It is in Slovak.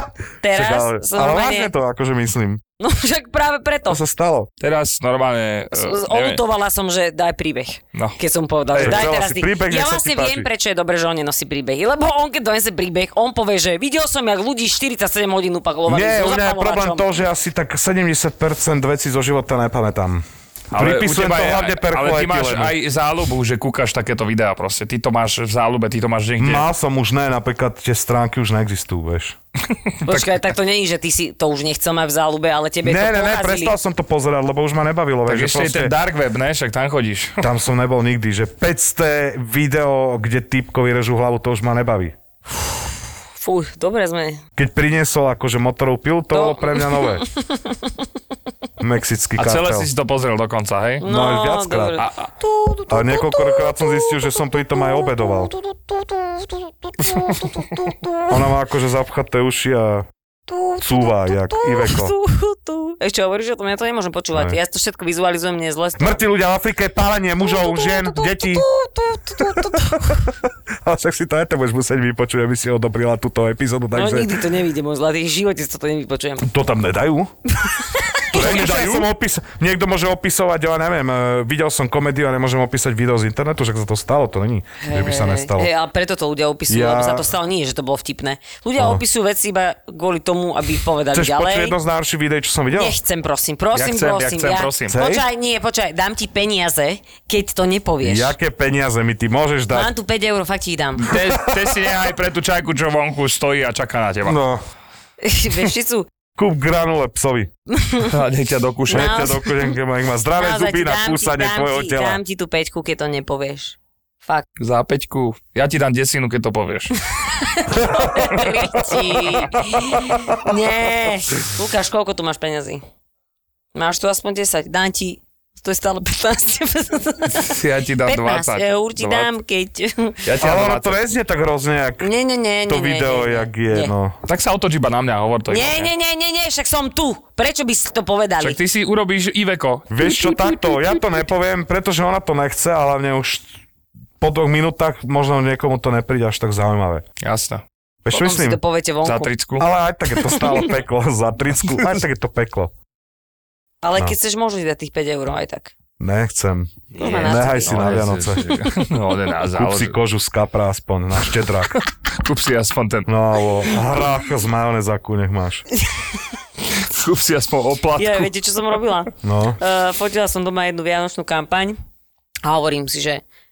teraz ale, som ale normálne- vážne to akože myslím. No však práve preto. To sa stalo. Teraz normálne... S- eh, s- neviem. Olutovala som, že daj príbeh. No. Keď som povedal, Hej, že daj dala teraz si ty. príbeh, nech ja sa ti vlastne viem, páči. prečo je dobré, že on nenosí príbehy. Lebo on, keď donese príbeh, on povie, že videl som, jak ľudí 47 hodín upaklovali. Nie, u so mňa je problém zapalovačom." to, že asi tak 70% vecí zo života nepamätám. Ale Pripisujem u teba to je- hlavne Ale ty máš perkoetilenu. aj záľubu, že kúkaš takéto videá proste. Ty to máš v záľube, ty to máš niekde. Mal som už ne, napríklad tie stránky už neexistujú, vieš. Počkaj, tak to není, že ty si to už nechcel mať v záľube, ale tebe Ne, to ne, ne, porazili. prestal som to pozerať, lebo už ma nebavilo, vieš, Tak že ešte je proste, ten dark web, ne? Však tam chodíš. tam som nebol nikdy, že 500 video, kde typkovi režú hlavu, to už ma nebaví. Fú, dobre sme. Keď priniesol akože motorovú pilu, to To- bolo pre mňa nové. Mexický A celé kartel. si si to pozrel dokonca, hej? No, aj viackrát. dobre. A, a, A niekoľkokrát som zistil, že som pri tom aj obedoval. Ona má akože zapchaté uši a cúva, jak Iveko. Tu, tu. Ešte hovoríš o tom, ja to nemôžem počúvať. Aj. Ja to všetko vizualizujem, mne je zle. No, Mŕtvi ľudia v Afrike, pálenie mužov, žien, detí. Ale však si to aj to budeš musieť vypočuť, aby si odobrila túto epizódu, No takže... nikdy to nevidím, môj zlatý, v živote si toto nevypočujem. To tam nedajú? To nedajú? Som opis... Niekto môže opisovať, ja neviem, e, videl som komédiu a nemôžem opísať video z internetu, však sa to stalo, to není, že by sa nestalo. Hej, ale preto to ľudia opisujú, Ja- ja... lebo sa to stalo nie, že to bolo vtipné. Ľudia No. opisujú veci iba kvôli tomu, aby povedali Chceš ďalej. počuť jedno z najhorších videí, čo som videl? Nechcem, prosím, prosím, Ja chcem, ja prosím. chcem, prosím. Chceš? Počkaj, nie, počkaj, dám ti peniaze, keď to nepovieš. Jaké peniaze mi ty môžeš dať? Mám tu 5 eur, fakt ti ich dám. te, te si nehaj pre tú čajku, čo vonku stojí a čaká na teba. No. No, Vieš, či sú kúp granule psovi. A nech ťa dokúša. Dajte No. do koženky, nech má zdravé Naozaj zuby ti na dám, kúsanie ti, dám, tvojho ti, tela. Dám ti tú peťku, keď to nepovieš. Fakt. Za peťku. Ja ti dám desinu, keď to povieš. Riti. Nie. Lukáš, koľko tu máš peňazí? Máš tu aspoň 10. Dám ti to je stále 15. 15 Ja ti dám 20. eur ti dám, keď... Ja ti Ale dám ono to 20. neznie tak hrozne, jak Nie, nie, nie, nie, to nie, video, nie, nie, jak je, nie. no. Tak sa otoč iba na mňa, hovor to. Nie, nie, nie, nie, nie, však som tu. Prečo by ste to povedali? Však ty si urobíš Iveko. Vieš čo, takto, ja to nepoviem, pretože ona to nechce a hlavne už po dvoch minútach možno niekomu to nepríde až tak zaujímavé. Jasné. Vieš, čo Potom si myslím? to poviete vonku. Za tricku. Ale aj tak je to stále peklo za tricku, aj tak je to peklo. Ale No. keď chceš, môžeš dať tých 5 eur aj tak. Nechcem. No, na Nehaj si násobky. na Vianoce. No, ne, na Kúp si zálož. kožu z kapra aspoň, na štedrák. Kúp si aspoň ten. No, alebo hrách z majonezáku nech máš. Kúp si aspoň oplatku. Ja, viete, čo som robila? No. Uh, fotila som doma jednu vianočnú kampaň a hovorím si, že